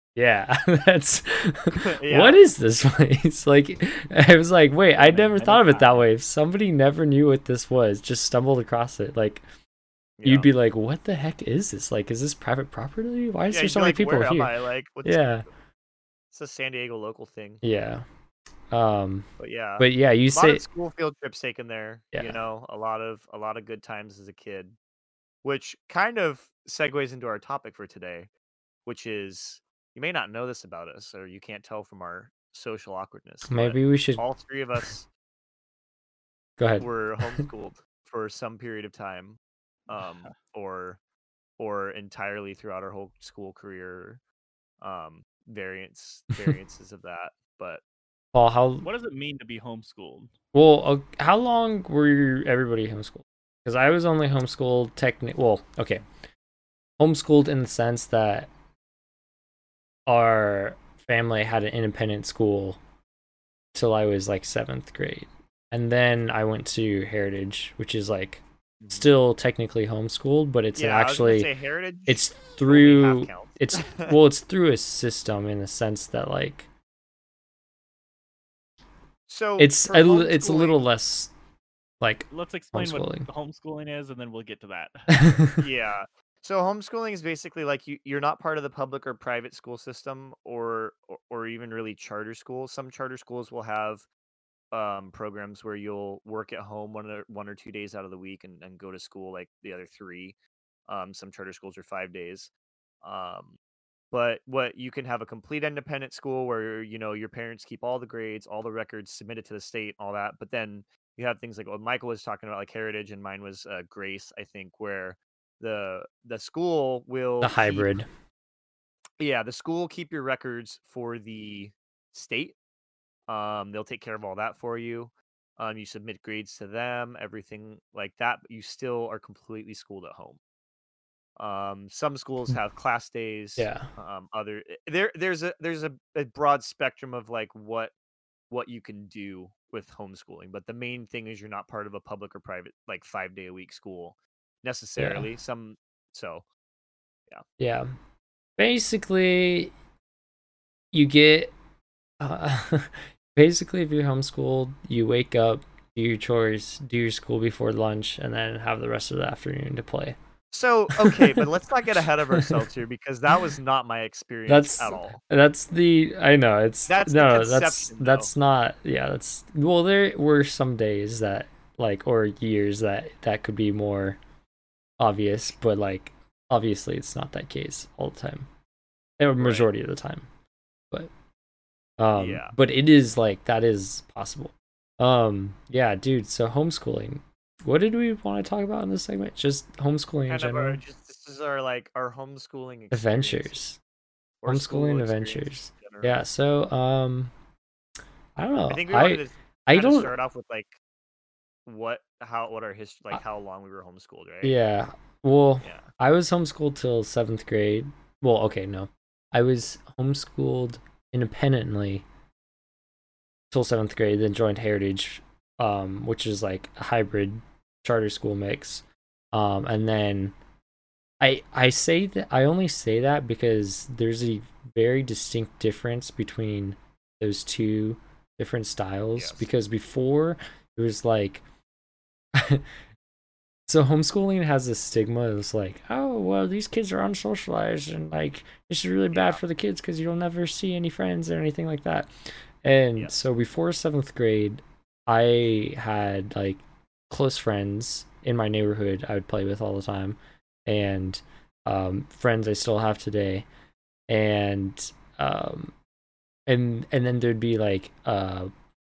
"Yeah, that's Yeah. what is this place? Like, I was like, wait, I Like, never many thought of it that times. way. If somebody never knew what this was, just stumbled across it, like, You know. you'd be like, what the heck is this? Like, is this private property? Why is Yeah, there you'd so be many like, people Where Am here? I? Like, what's Yeah, It's a San Diego local thing, yeah. Um, but yeah. but yeah, you a lot say, of school field trips taken there. Yeah. You know, a lot of a lot of good times as a kid, which kind of segues into our topic for today, which is you may not know this about us, or you can't tell from our social awkwardness. but maybe we should all three of us go ahead. were homeschooled for some period of time, um, or or entirely throughout our whole school career. Um, variants variances of that, but Paul, how What does it mean to be homeschooled? well, uh, how long were you- everybody homeschooled? Because I was only homeschooled technically. Well, okay, homeschooled in the sense that our family had an independent school till I was like seventh grade, and then I went to Heritage, which is like still technically homeschooled, but it's Mm-hmm. yeah, I was gonna actually say heritage. it's only half through counts. it's well it's through a system in the sense that like So it's Oh, for a, li- it's a homeschooling- little less like Let's explain what Homeschooling. homeschooling is, and then we'll get to that. yeah. So homeschooling is basically like you you're not part of the public or private school system or or, or even really charter schools. Some charter schools will have um, programs where you'll work at home one or one or two days out of the week and, and go to school like the other three. Um, some charter schools are five days. Um, but what you can have a complete independent school where you know your parents keep all the grades, all the records submitted to the state, all that. But then you have things like what Michael was talking about, like Heritage, and mine was uh, Grace, I think, where the the school will the keep- hybrid yeah, the school will keep your records for the state. Um, they'll take care of all that for you. Um, you submit grades to them, everything like that, but you still are completely schooled at home. Um, some schools Hmm. have class days yeah um other i- there there's a there's a, a broad spectrum of like what what you can do with homeschooling but the main thing is you're not part of a public or private like five day a week school necessarily some so yeah basically you get uh, basically if you're homeschooled you wake up do your chores do your school before lunch and then have the rest of the afternoon to play So okay, but let's not get ahead of ourselves here because that was not my experience That's- at all. That's the I know it's That's the no that's conception, though. that's not yeah that's well there were some days that like or years that that could be more obvious but like obviously it's not that case all the time or majority of the time but um Yeah. but it is like that is possible um yeah dude so homeschooling what did we want to talk about in this segment just homeschooling in Kind of our, general just, this is our like our homeschooling experience, adventures or school experience homeschooling in adventures. general. Yeah, so um I don't know. I think we I wanted to I, kinda don't start off with like what how what our history Uh, like how long we were homeschooled, right? yeah. Well, Yeah. I was homeschooled till 7th grade. Well, okay, no. I was homeschooled independently till 7th grade then joined Heritage um which is like a hybrid charter school mix. Um and then I I say that I only say that because there's a very distinct difference between those two different styles Yes. because before it was like so homeschooling has this stigma it's like oh well these kids are unsocialized and like this is really bad Yeah. for the kids because you'll never see any friends or anything like that and Yes. so before seventh grade i had like close friends in my neighborhood i would play with all the time and um, friends i still have today and um, and and then there'd be like uh,